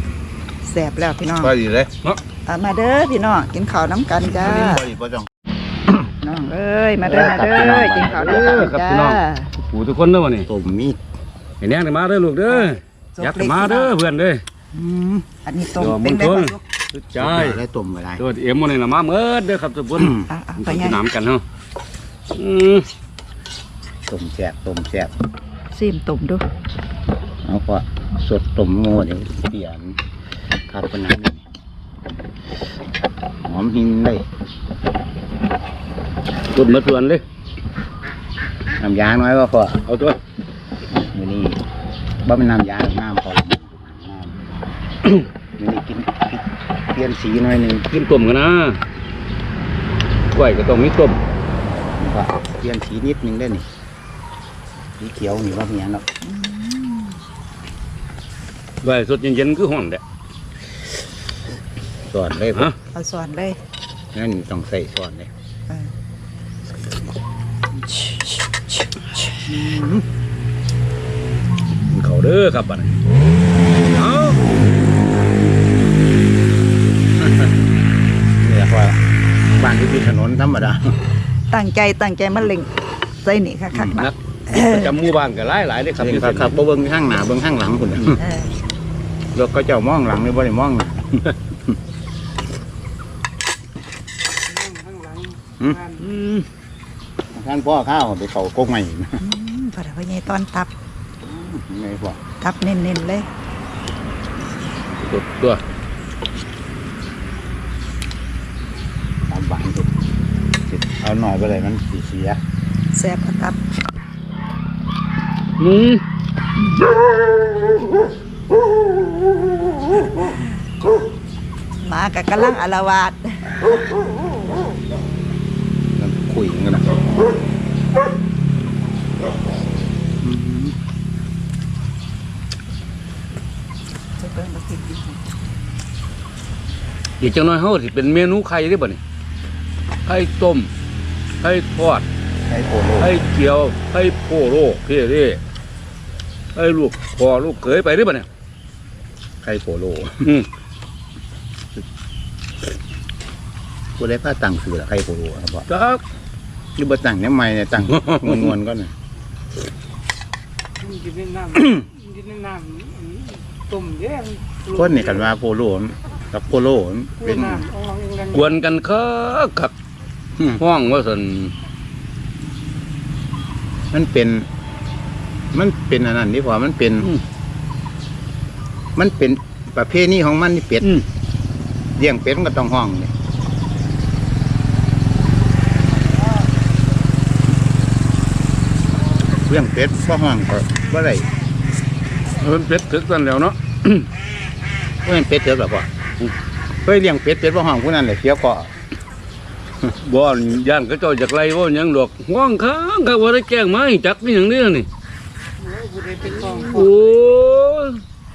แซ่บแล้วพี่น้องพอดีเลยเอามาเด้อพี่น้องกินข้าวน้ำกันจ้าพอดีป่ะจ้องน้องเอ้ยมาเด้อมาเด้อกินข้าวน้ำกันจ้าปู่ทุกคนเด้อวันนี้ต้มมีดเห็นแน่งมาเด้อลูกเด้ออยากให้มาเด้อเพื่อนเด้ออืมอันนี้ต้มเดี๋ยวเป็นไงมึงพ่อทนสุกสุดใจได้ต้มไปได้ตัวเอ็มมันนี่ละมาเมื่อเด้อครับทุกคนอะอะไปพ่อใหญ่สนามกันเนาะอืม ต้มแซ่บต้มแซ่บซิมต้มดูเอาก็สดต้มโง่เดี๋ยวเปลี่ยนครับคนนั้นนี่หอมหินเลยตุนมาเพื่อนเลยน้ำยาน้อยว่าพอเอาตัวมือนี้บ่เป็นน้ำยาหรอกน้ำพอน้ำมือนี้กินพริกเปลี่ยนสีหน่อยหนึ่งกินต้มกันนะกล้วยก็ต้องมีต้มก็เปลี่ยนสีนิดหนึงได้นี่ สีเขียวนี่ว่าเมียนหรอกกล้วยสดเย็นๆคือห้อนแหละสอนเลยฮะเอาสอนเลยนั่นต้องใส่สอนเลยเออกินเขาวเด้อครับบัดนี้เอานี่แหละว่าบ้านที่ติดถนนธรรมดาตั้งใจตั้งใจมันเล็งใส่นี่คักๆนันะก ประจำหมู่บ้านก็หลายหลายๆเลยครับเห็นอยู่ครับเส้นครับบ่เบิ่งข้างหน้าเบิ่งข้างหลังคุณเออรถก็เจ้ามองหลังนี่บ่ได้มองอืมท่านพ่อข้าวไปเขากกใหม่อืมพอดพ่อใหญ่ตอนตับไงพ่อตับเน้นๆเลยตัวตัวตามบ้านสุดสิเอาหน่อยไปเลยมันสีเสียแซ่บกว่าตับ อืมหมากับกำลังอารวาสมันคุยกันนะจะเบิ่งบ่กินดีอีกจังน้อยเฮาสิเป็นเมนูไข่ได้บ่นี่ไข่ต้มไข่ทอด ใช้โปโลไข่เจียวไข่โพโลเพ่เด้ไข่ลูกพอลูกเขยไปได้บ่เนี่ยไข่โปโลอืมกูได้ผ้าตังสื่อละไข่โปโลครับพ่อจักนี่บ่ตังเนี่ยไม่เนี่ยตังงวนๆก็น่ะมันกินในน้ำกินในน้ำต้มเด้งคนนี่กันว่าโปโลกับโปโลเป็นน้ำเอาเองกันกวนกันคักคักอืมห้องว่าซั่น มันเป็น มันเป็นอันนั้นนี่พอมันเป็น อืม มันเป็นประเภทนี้ของมันนี่เป็ดอืมเลี้ยงเป็ดมันก็ต้องห้องนี่เลี้ยงเป็ดก็ห้องก็บ่ได้เพิ่นเป็ดถึกซั่นแล้วเนาะเพื่อนเป็ดเถอะหรอป่ะเคยเลี้ยงเป็ดเป็ดว่าห้องผู้นั้นเลยเสียเกาะ บ่อนย่านเขาเจ้าจากไรว่าหยังดอกห้องค้างก็ว่าได้แกล้งมาให้จักนี่หยังนี่นี่โอ้ยผู้ใดเป็นกองโอ้ย